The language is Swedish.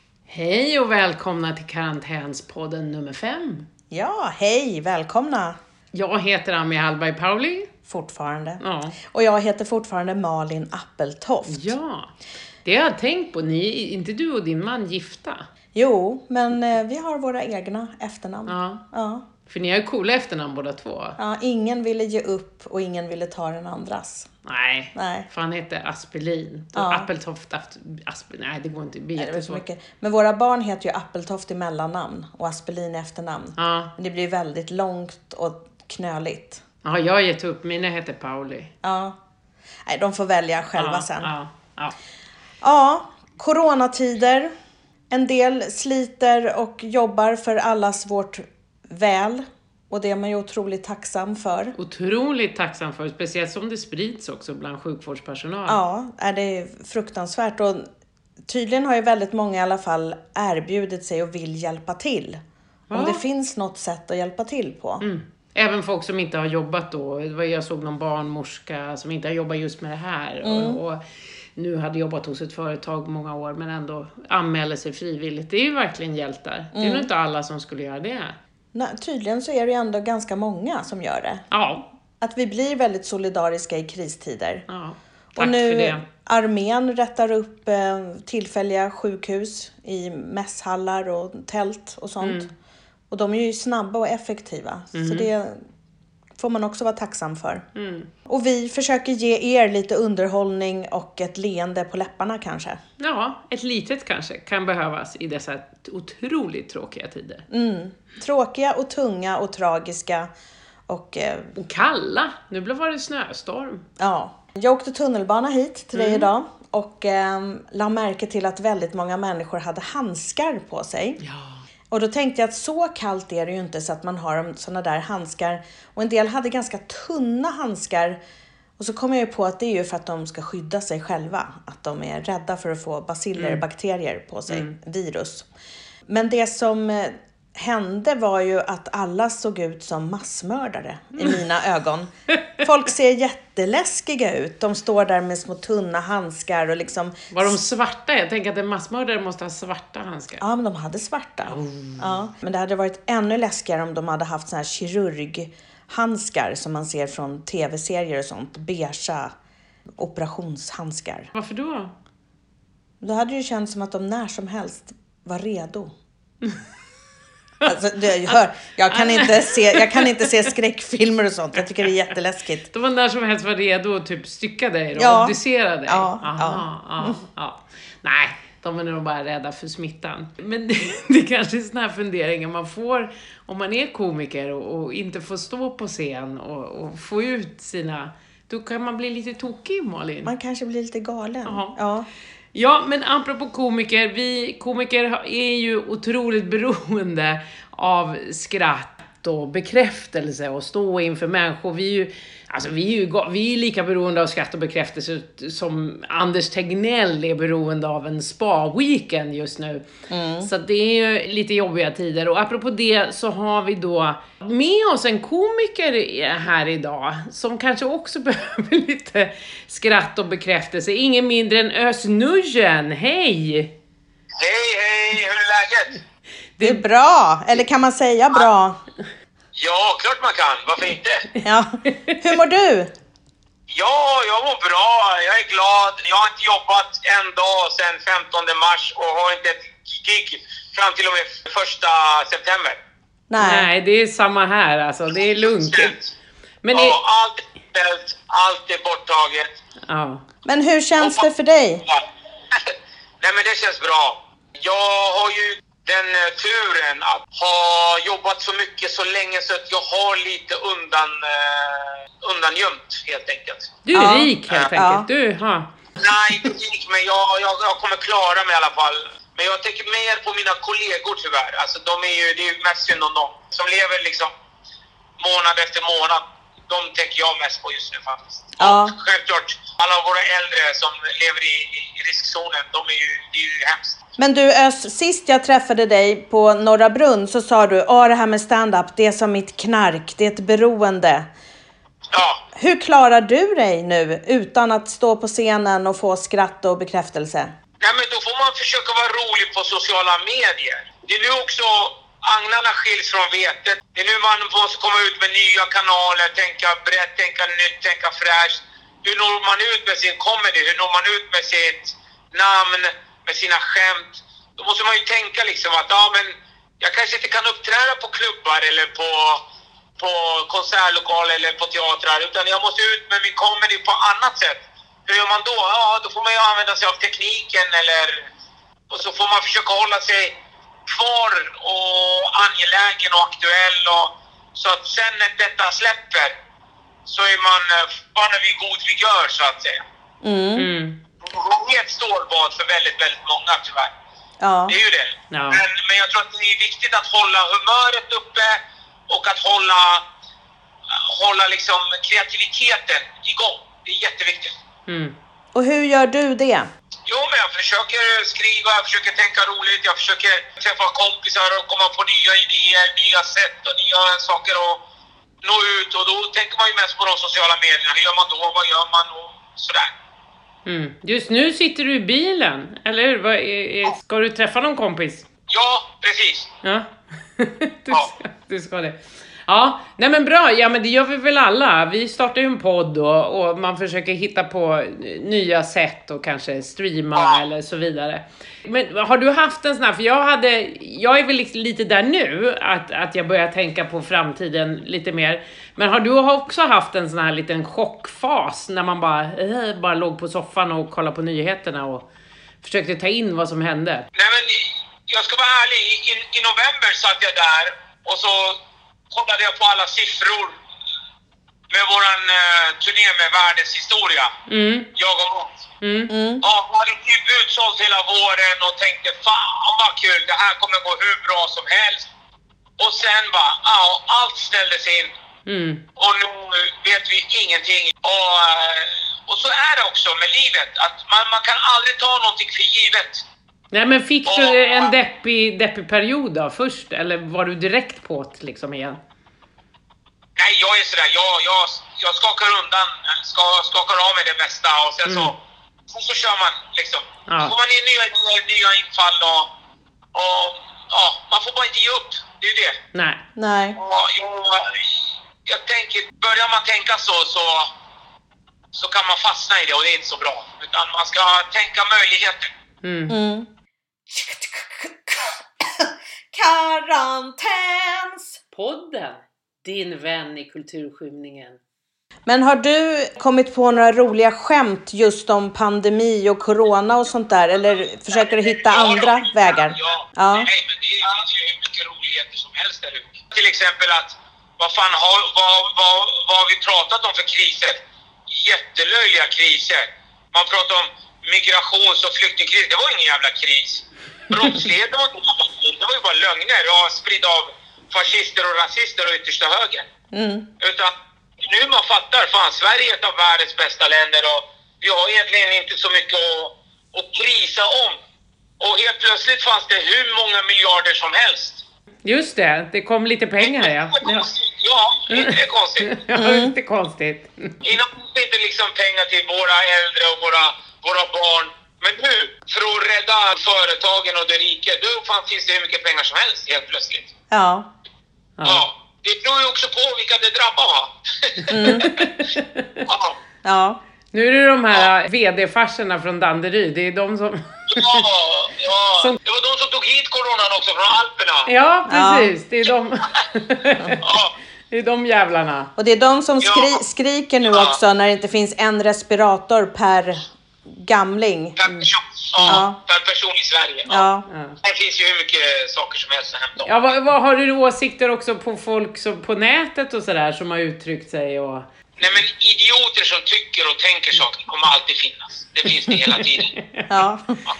Hej och välkomna till Karantänspodden nummer 5. Ja, hej, välkomna! Jag heter Ami Hallberg Pauli. Fortfarande. Ja. Och jag heter fortfarande Malin Appeltoft. ja, det har jag tänkt på. Ni, är inte du och din man gifta? Jo, men eh, vi har våra egna efternamn. Ja. Ja, Ja. för ni har ju coola efternamn båda två. ingen ville ge upp och ingen ville ta den andras. Nej, Nej. för han heter Aspelin. Ja. Ja. Appeltoft, Asp- Aspelin. Nej, det går inte. Det blir Nej, det var så jättesvårt. mycket. Men våra barn heter ju Appeltoft i mellannamn och Aspelin i efternamn. Ja. Men Det blir väldigt långt och knöligt. ja, jag har gett upp. Mina heter Pauli. Ja. Nej, de får välja själva Ja, sen. ja, ja. Ja, coronatider. En del sliter och jobbar för allas vårt väl. Och det är man ju otroligt tacksam för. Otroligt tacksam för, speciellt som det sprids också bland sjukvårdspersonal. Ja, är det är fruktansvärt. Och tydligen har ju väldigt många i alla fall erbjudit sig och vill hjälpa till. Om Ja. det finns något sätt att hjälpa till på. Mm. Även folk som inte har jobbat då. Det var- Jag såg någon barnmorska som inte har jobbat just med det här Mm. och, och nu hade jobbat hos ett företag många år men ändå anmäler sig frivilligt. Det är ju verkligen hjältar. Det Mm. är nog inte alla som skulle göra det. Nej, tydligen så är det ju ändå ganska många som gör det. Ja, Att vi blir väldigt solidariska i kristider. ja. tack Och nu för det. armén rättar upp eh, tillfälliga sjukhus i mässhallar och tält och sånt. Mm. Och de är ju snabba och effektiva. Så det får man också vara tacksam för. Mm. Och vi försöker ge er lite underhållning och ett leende på läpparna kanske. Ja, ett litet kanske kan behövas i dessa otroligt tråkiga tider. Mm. Tråkiga och tunga och tragiska. Och eh, Och kalla! Nu blev det snöstorm. Ja. Jag åkte tunnelbana hit till Mm. dig idag och eh, la märke till att väldigt många människor hade handskar på sig. Ja. Och då tänkte jag att så kallt är det ju inte så att man har sådana där handskar. Och en del hade ganska tunna handskar. Och så kom jag ju på att det är ju för att de ska skydda sig själva. Att de är rädda för att få baciller, bakterier på sig, virus. Men det som eh, hände var ju att alla såg ut som massmördare i mina ögon. Folk ser jätteläskiga ut. De står där med små tunna handskar och liksom... Var de svarta? Jag tänker att en massmördare måste ha svarta handskar. Ja, men de hade svarta. Ja, men det hade varit ännu läskigare om de hade haft såna här kirurghandskar som man ser från tv-serier och sånt. Beiga operationshandskar. Varför då? Då hade det ju känts som att de när som helst var redo. Alltså, du, jag, hör, jag, kan inte se, jag kan inte se skräckfilmer och sånt. Jag tycker det är jätteläskigt. De var när som helst var redo att typ stycka dig och Ja. obducera dig. Ja, Aha, ja. ja, ja. Nej, de är nog bara rädda för smittan. Men det, det kanske är sådana här funderingar man får om man är komiker och, och inte får stå på scen och, och få ut sina... Då kan man bli lite tokig, Malin. Man kanske blir lite galen. Jaha. Ja. Ja, men apropå komiker, vi komiker har- är ju otroligt beroende av skratt och bekräftelse och stå inför människor. Vi är ju, alltså vi är ju ga- vi är lika beroende av skratt och bekräftelse som Anders Tegnell är beroende av en spa-weekend just nu. Mm. Så att det är ju lite jobbiga tider. Och apropå det så har vi då med oss en komiker här idag som kanske också behöver lite skratt och bekräftelse. Ingen mindre än Özz Nujen. Hej! Hej, hej! Hur är läget? Det är bra. Eller kan man säga bra? Ja, klart man kan. Varför inte? Ja. Hur mår du? Ja, jag mår bra. Jag är glad. Jag har inte jobbat en dag sedan 15 mars och har inte ett gig fram till och med 1 september. Nej. Nej, det är samma här alltså. Det är lugnt. Slut. Men det, Ja, allt är ställt, allt är borttaget. ja. Men hur känns det för dig? Ja. Nej, men det känns bra. Jag har ju den eh, turen att ha jobbat så mycket så länge så att jag har lite undan, eh, undangömt helt enkelt. Du är Ja. rik helt Ja. enkelt. Du, ja. Nej, det gick men jag, jag, jag kommer klara mig i alla fall. Men jag tänker mer på mina kollegor tyvärr. Alltså, de är ju, det är ju mest synd om dem som lever liksom månad efter månad. De tänker jag mest på just nu faktiskt. Ja. Och självklart, alla våra äldre som lever i, i riskzonen, de är ju, det är ju hemskt. Men du Ös, sist jag träffade dig på Norra Brunn så sa du, ja det här med stand-up, det är som mitt knark, det är ett beroende. Ja. Hur klarar du dig nu utan att stå på scenen och få skratt och bekräftelse? Nej, men då får man försöka vara rolig på sociala medier. Det är nu också agnarna skiljs från vetet. Det är nu man måste komma ut med nya kanaler, tänka brett, tänka nytt, tänka fräscht. Hur når man ut med sin comedy? Hur når man ut med sitt namn, med sina skämt? Då måste man ju tänka liksom att ja, men jag kanske inte kan uppträda på klubbar eller på, på konsertlokaler eller på teatrar utan jag måste ut med min comedy på annat sätt. Hur gör man då? Ja, då får man ju använda sig av tekniken eller... Och så får man försöka hålla sig kvar och angelägen och aktuell och... Så att sen när detta släpper så är man eh, fortfarande vid god vigör så att säga. Mm. Mm. Det är ett stålbad för väldigt, väldigt många tyvärr. Ja. Det är ju det. Ja. Men, men jag tror att det är viktigt att hålla humöret uppe och att hålla, hålla liksom kreativiteten igång. Det är jätteviktigt. Mm. Och hur gör du det? Jo, men jag försöker skriva, jag försöker tänka roligt, jag försöker träffa kompisar och komma på nya idéer, nya sätt och nya saker och nå ut. Och då tänker man ju mest på de sociala medierna. Hur gör man då? Vad gör man? Och sådär. Mm. Just nu sitter du i bilen, eller hur? Vad är- är- Ska du träffa någon kompis? Ja, precis. Ja. Du, Ja. ska, du ska det. Ja, nej men bra. Ja men det gör vi väl alla. Vi startar ju en podd och, och man försöker hitta på eh, nya sätt och kanske streama Ja. eller så vidare. Men har du haft en sån här, för jag hade, jag är väl liksom lite där nu, att, att jag börjar tänka på framtiden lite mer. Men har du också haft en sån här liten chockfas när man bara, eh, bara låg på soffan och kollade på nyheterna och försökte ta in vad som hände? Nej, men i- jag ska vara ärlig. I, i, I november satt jag där och så kollade jag på alla siffror med våran eh, turné med världens historia. Mm, Jag och Mats. mm, Ja, man hade typ utsålt hela våren och tänkte fan vad kul, det här kommer gå hur bra som helst. Och sen bara, ja, allt ställdes in mm. och nu vet vi ingenting. Och, eh, och så är det också med livet, att man, man kan aldrig ta någonting för givet. Nej men fick du en deppig, deppig period då först? Eller var du direkt på det liksom igen? Nej, jag är sådär, jag, jag, jag skakar undan, ska, skakar av mig det mesta och sen så, så, så kör man liksom. Ja. Så får man in nya, idéer, nya infall och, och ja, man får bara inte ge upp. Det är ju det. Nej. Nej. Ja, jag, jag tänker, börjar man tänka så, så så kan man fastna i det och det är inte så bra. Utan man ska tänka möjligheter. Mm. Mm. Karantäns! Podden, din vän i kulturskymningen. Men har du kommit på några roliga skämt just om pandemi och corona och sånt där? Eller försöker du hitta andra vägar? Ja, Ja. Nej, men det finns ju hur mycket roligheter som helst där ute. Till exempel att, vad fan har, vad, vad, vad har vi pratat om för kriser? Jättelöjliga kriser. Man pratar om migrations och flyktingkris. Det var ingen jävla kris. Brottslighet, det var, inte brottslighet. det var ju bara lögner och spridd av fascister och rasister och yttersta höger. Mm. Utan nu man fattar, fan Sverige är ett av världens bästa länder och vi har egentligen inte så mycket att, att krisa om. Och helt plötsligt fanns det hur många miljarder som helst. Just det, det kom lite pengar ja. Det är konstigt. Ja, inte det är konstigt. Ja, inte konstigt. Innan fanns det inte liksom pengar till våra äldre och våra, våra barn. Men nu, för att rädda företagen och det rika, då fan finns det hur mycket pengar som helst helt plötsligt. Ja. Ja. Ja. Det beror ju också på vilka det drabbar. va? Mm. ja. Ja. Nu är det de här VD-farserna från Danderyd, det är de som... Ja, ja. Som- det var de som tog hit coronan också från Alperna. Ja, precis. Det är de... Ja. Det är de jävlarna. Och det är de som skri Ja. skriker nu Ja. också när det inte finns en respirator per gamling. Per, person, ja, Ja. per person i Sverige. Ja. Ja. Ja. Det finns ju hur mycket saker som helst att hämta om. Ja, vad, vad har du åsikter också på folk som, på nätet och sådär som har uttryckt sig och... Nej men idioter som tycker och tänker saker kommer alltid finnas. Det finns det hela tiden. ja.